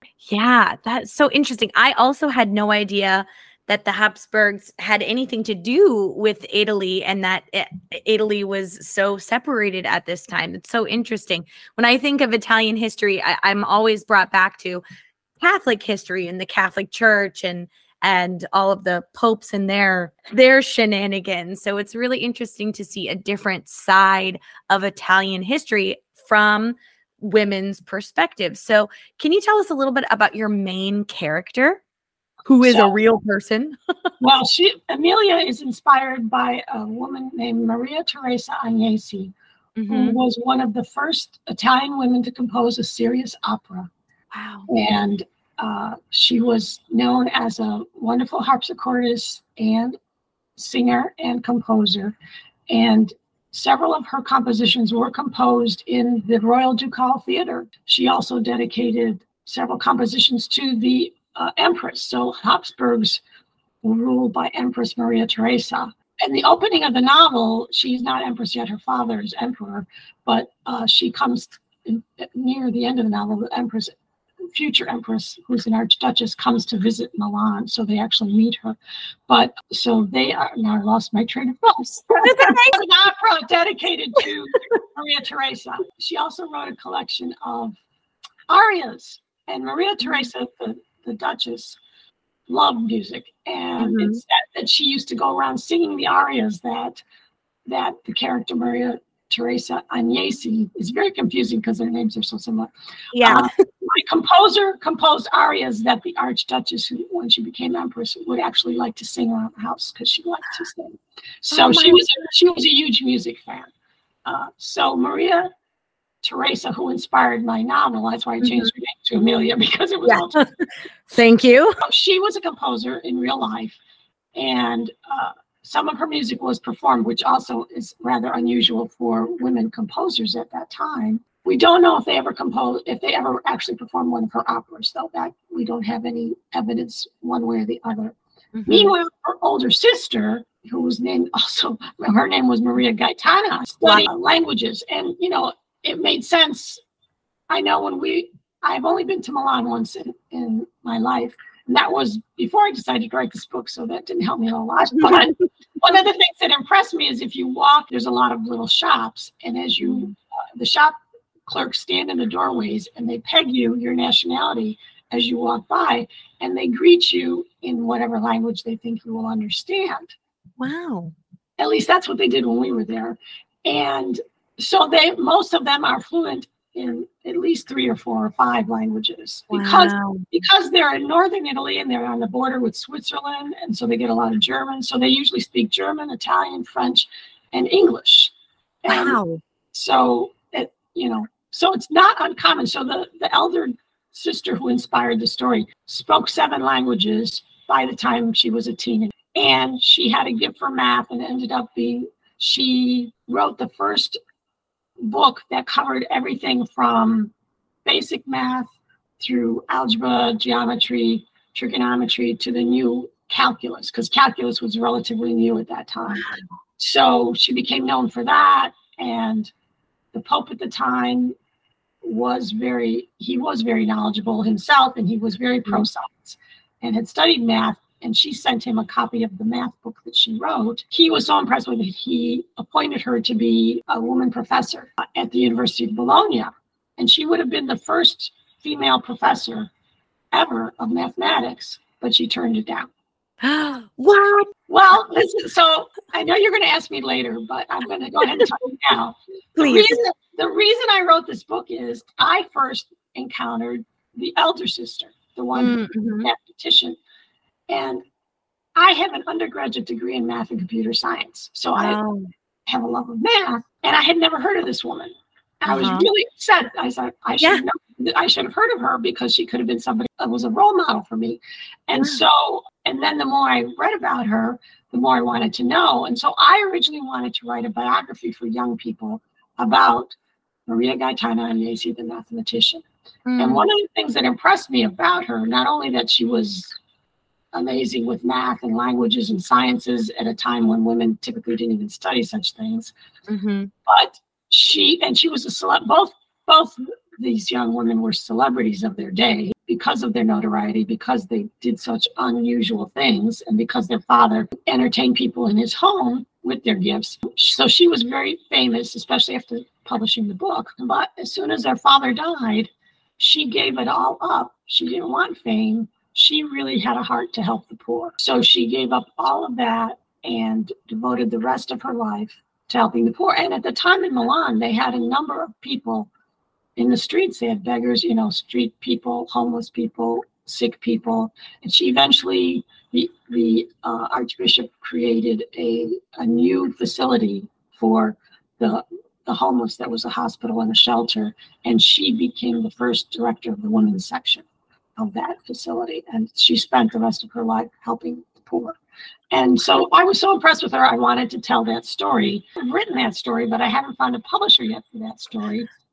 Yeah, that's so interesting. I also had no idea that the Habsburgs had anything to do with Italy and that Italy was so separated at this time. It's so interesting. When I think of Italian history, I, I'm always brought back to Catholic history and the Catholic Church and and all of the popes and their their shenanigans. So it's really interesting to see a different side of Italian history from women's perspective. So can you tell us a little bit about your main character, who is So- a real person? Well, she Amelia is inspired by a woman named Maria Teresa Agnesi, Mm-hmm. who was one of the first Italian women to compose a serious opera. Wow. and uh, she was known as a wonderful harpsichordist and singer and composer. And several of her compositions were composed in the Royal Ducal Theater. She also dedicated several compositions to the uh, Empress. So Habsburgs were ruled by Empress Maria Theresa. In the opening of the novel, she's not Empress yet, her father is Emperor, but uh, she comes in, near the end of the novel, the Empress future empress, who's an archduchess, comes to visit Milan, so they actually meet her. But so they are. Now I lost my train of thought. an opera dedicated to Maria Theresa. She also wrote a collection of arias, and Maria Theresa, the, the Duchess, loved music, and Mhm. it's said that she used to go around singing the arias that that the character Maria Teresa Agnesi is very confusing because their names are so similar. Yeah. Uh, my composer composed arias that the Archduchess, who when she became empress, would actually like to sing around the house because she liked to sing. So Oh, she was she was a huge music fan. Uh, so Maria Teresa, who inspired my novel, that's why I changed her name to Amelia because it was Yeah. all Thank you. she was a composer in real life, and uh, some of her music was performed, which also is rather unusual for women composers at that time. We don't know if they ever composed, if they ever actually performed one of her operas, though. That we don't have any evidence one way or the other. Meanwhile, her older sister, who was named also, her name was Maria Gaetana, studied languages, and you know, it made sense. I know when we, I've only been to Milan once in, in my life, and that was before I decided to write this book, so that didn't help me a lot. But one of the things that impressed me is if you walk, there's a lot of little shops, and as you, uh, the shop clerks stand in the doorways and they peg you your nationality as you walk by, and they greet you in whatever language they think you will understand Wow. at least that's what they did when we were there and so they most of them are fluent in at least three or four or five languages because Wow. because they're in northern italy and they're on the border with switzerland and so they get a lot of german so they usually speak german italian french and english and Wow. so it you know so it's not uncommon so the the elder sister who inspired the story spoke seven languages by the time she was a teenager and she had a gift for math and ended up being she wrote the first book that covered everything from basic math through algebra geometry trigonometry to the new calculus because calculus was relatively new at that time. So she became known for that and the pope at the time was very he was very knowledgeable himself and he was very pro science and had studied math and she sent him a copy of the math book that she wrote he was so impressed with it he appointed her to be a woman professor at the university of bologna and she would have been the first female professor ever of mathematics but she turned it down what? Well, listen, so I know you're going to ask me later, but I'm going to go ahead and tell you now. The Please. reason, the reason I wrote this book is I first encountered the elder sister, the one mm-hmm. petition. And I have an undergraduate degree in math and computer science. So I have a love of math, and I had never heard of this woman. I was Uh-huh. really upset. I said I should Yeah. have I should have heard of her because she could have been somebody that was a role model for me. And so, and then the more I read about her, the more I wanted to know. And so I originally wanted to write a biography for young people about Maria Gaetana Agnesi, the mathematician. And Mm. one of the things that impressed me about her, not only that she was amazing with math and languages and sciences at a time when women typically didn't even study such things, Mhm. but she and she was a celeb. Both both these young women were celebrities of their day because of their notoriety, because they did such unusual things, and because their father entertained people in his home with their gifts. So she was very famous, especially after publishing the book. But as soon as their father died, she gave it all up. She didn't want fame. She really had a heart to help the poor. So she gave up all of that and devoted the rest of her life to helping the poor. And at the time in Milan, they had a number of people in the streets. They had beggars, you know, street people, homeless people, sick people. And she eventually, the, the uh, Archbishop created a, a new facility for the, the homeless that was a hospital and a shelter. And she became the first director of the women's section of that facility. And she spent the rest of her life helping the poor. And so I was so impressed with her. I wanted to tell that story. I've written that story, but I haven't found a publisher yet for that story.